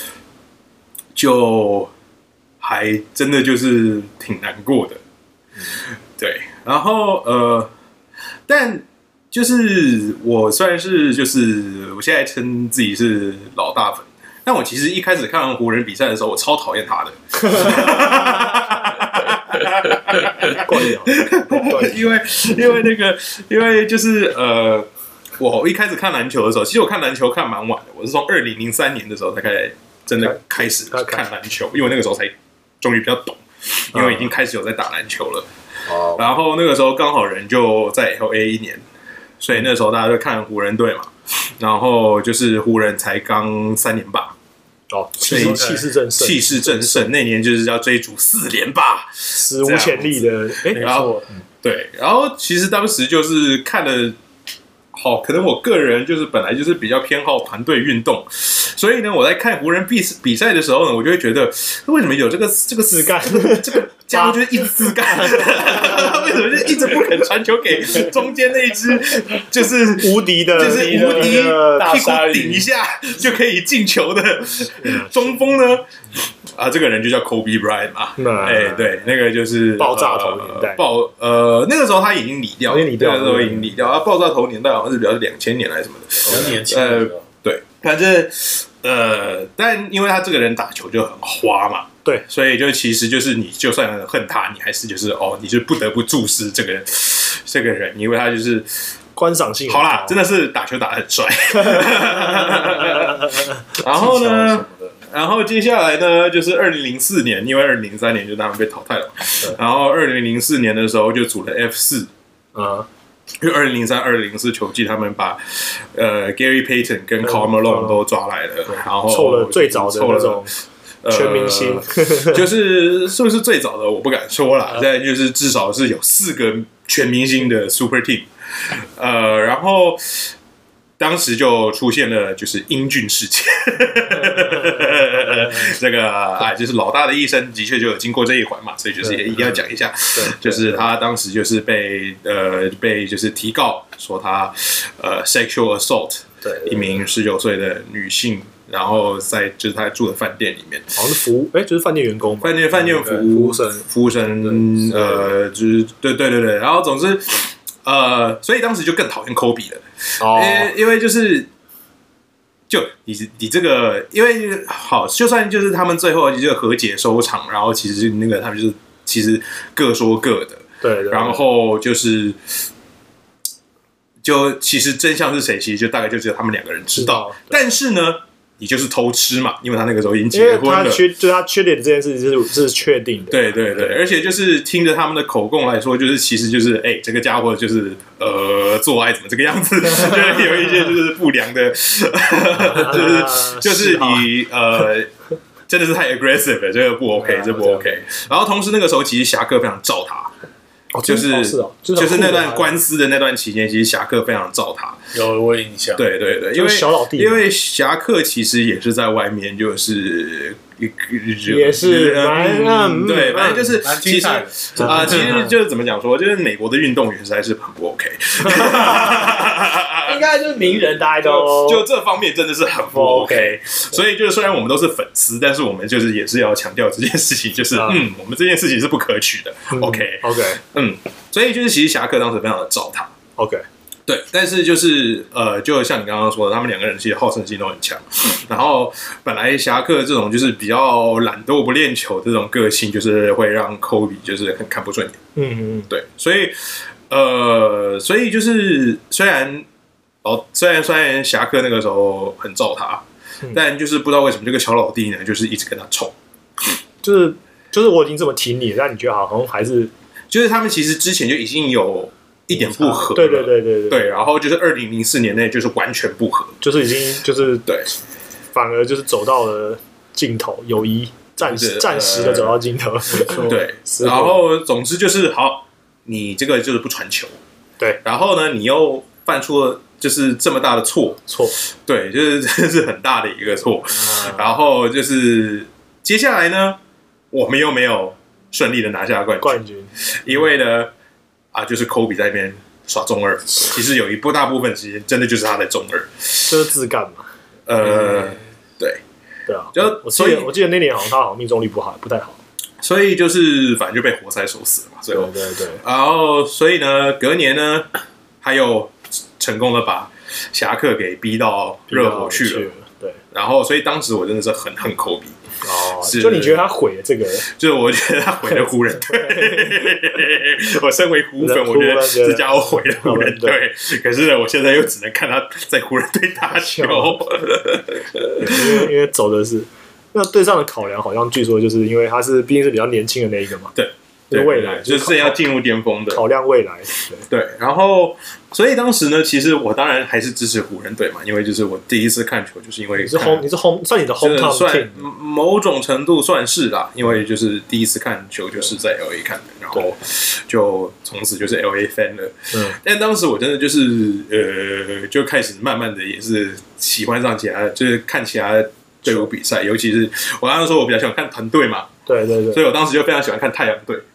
就还真的就是挺难过的。对，然后呃，但就是我虽然是就是我现在称自己是老大粉，但我其实一开始看湖人比赛的时候，我超讨厌他的。怪 鸟，对，因为因为那个，因为就是呃，我一开始看篮球的时候，其实我看篮球看蛮晚的，我是从二零零三年的时候才开始真的开始开看篮球，因为我那个时候才终于比较懂，因为已经开始有在打篮球了。哦然后那个时候刚好人就在 L A 一年，所以那时候大家就看湖人队嘛，然后就是湖人才刚三连霸，哦，气所势以气势正盛，气势正盛，那年就是要追逐四连霸。史无前例的，哎，没然后错，对，然后其实当时就是看了，好，可能我个人就是本来就是比较偏好团队运动，所以呢，我在看湖人比比赛的时候呢，我就会觉得为什么有这个这个自干这个这个家伙就是一直自干，为什么就一直不肯传球给中间那一只，就是无敌的， 就是无敌的屁大鲨股顶 鱼啊一，下就可以进球的中锋呢，啊，这个人就叫 Kobe Bryant 嘛，那哎、对，那个就是爆炸头年代呃爆呃，那个时候他已经理掉，已经理掉了那个时候已经理掉啊。爆炸头年代好像是比较两千年还是什么的，比较年轻呃的时候，对，反正呃，但因为他这个人打球就很花嘛，对，所以就其实就是你就算恨他，你还是就是哦，你就不得不注视这个这个人，因为他就是观赏性好啦，真的。的是打球打得很 帅。然后呢，然后接下来呢，就是二零零四年，因为二零零三年就他们被淘汰了嘛。然后二零零四年的时候就组了 F 四，嗯，因为二零零三、二零零四球季，他们把呃 Gary Payton 跟 Karl Malone 都抓来了，然后凑了最早的哦凑那了种全明 星，呃就是是不是最早的我不敢说啊啦，但就是至少是有四个全明星的 Super Team，呃，然后。当时就出现了就是英俊事件， 这个啊，就是老大的一生的确就有经过这一环嘛，所以就是也一定要讲一下，就是他当时就是被呃被就是提告说他呃 sexual assault 对一名十九岁的女性，然后在就是他住的饭店里面，好像是服务，哎，就是饭店员工嘛，饭店饭店服对服务务生嗯服务生，呃，就是对对对对，然后总之，呃，所以当时就更讨厌科比了，哦因为因为就是。就你你这个，因为好，就算就是他们最后就是和解收场，然后其实那个他们就是其实各说各的，对，对然后就是，就其实真相是谁，其实就大概就只有他们两个人知道知道。对但是呢，你就是偷吃嘛，因为他那个时候已经因结为婚他了。缺，就他缺点这件事情是是确定的，对对对，而且就是听着他们的口供来说，就是其实就是哎、这个家伙就是呃，做爱怎么这个样子， 就是有一些就是不良的， 就是就是嗜好你呃，真的是太 aggressive 了，这个不 OK，对啊这我知不道 OK。然后同时那个时候，其实侠客非常罩他，哦，就真是、的哦是哦，真的就是那酷段啊官司的那段期间，其实侠客非常罩他。有我有印象，对对对，就是因为小老弟嘛因为侠客其实也是在外面，就是也是呃蛮嗯对，嗯反正就是蛮其精实彩的 啊，其实就是怎么讲说，就是美国的运动员实在是很不 OK，应该就是名人，大家都就就这方面真的是很不 OK。所以就是虽然我们都是粉丝，但是我们就是也是要强调这件事情，就是啊嗯，我们这件事情是不可取的，OK， OK 嗯，所以就是其实侠客当时非常的罩他。 OK，对，但是就是呃，就像你刚刚说的，他们两个人其实好胜心都很强。然后本来侠客这种就是比较懒惰不练球的这种个性，就是会让科比就是很看不顺眼。嗯嗯对，所以呃，所以就是虽然哦，虽然虽然侠客那个时候很罩他，但就是不知道为什么这个小老弟呢，就是一直跟他冲。嗯，就是就是我已经这么挺你，但你觉得好像还是就是他们其实之前就已经有一点不合了，对对对对，对，然后就是二零零四年内就是完全不合，就是已经就是对。反而就是走到了尽头，友谊暂就是时暂时的走到尽头，呃对，是然后总之就是好，你这个就是不传球，对，然后呢，你又犯出了就是这么大的错，错，对，就是 这是很大的一个嗯错，然后就是接下来呢，我们又没有顺利的拿下冠军，冠军因为呢，啊，就是科比在那边耍中 二，其实有一不大部分时间真的就是他在中二，就是自干嘛，呃，对，对啊，就我记所以得我记得那年好像他好像命中率不好，不太好，所以就是反正就被活塞守死了嘛，最对后。对对，然后，所以呢，隔年呢，他又成功的把侠客给逼到热火去了。，对。然后，所以当时我真的是很恨科比，哦，是就你觉得他毁了这个就是我觉得他毁了 湖人队。我身为湖粉，我觉得这家伙毁了湖人队。可是呢，我现在又只能看他在湖人队打球。因为因为走的是那对上的考量，好像据说就是因为他是毕竟是比较年轻的那一个嘛，对， 就是未来就是考正要进入巅峰的。考量未来，对，对，然后，所以当时呢，其实我当然还是支持湖人队嘛，因为就是我第一次看球，就是因为你是看 home 你是 home 算你的这 hometown 算 team，某种程度算是啦，因为就是第一次看球就是在 L A 看的，然后就从此就是 L A fan 了。嗯，但当时我真的就是呃，就开始慢慢的也是喜欢上其他，就是看其他队伍比赛，尤其是我刚刚说我比较喜欢看团队嘛，对对所对，以我当时就非常喜欢看太阳队，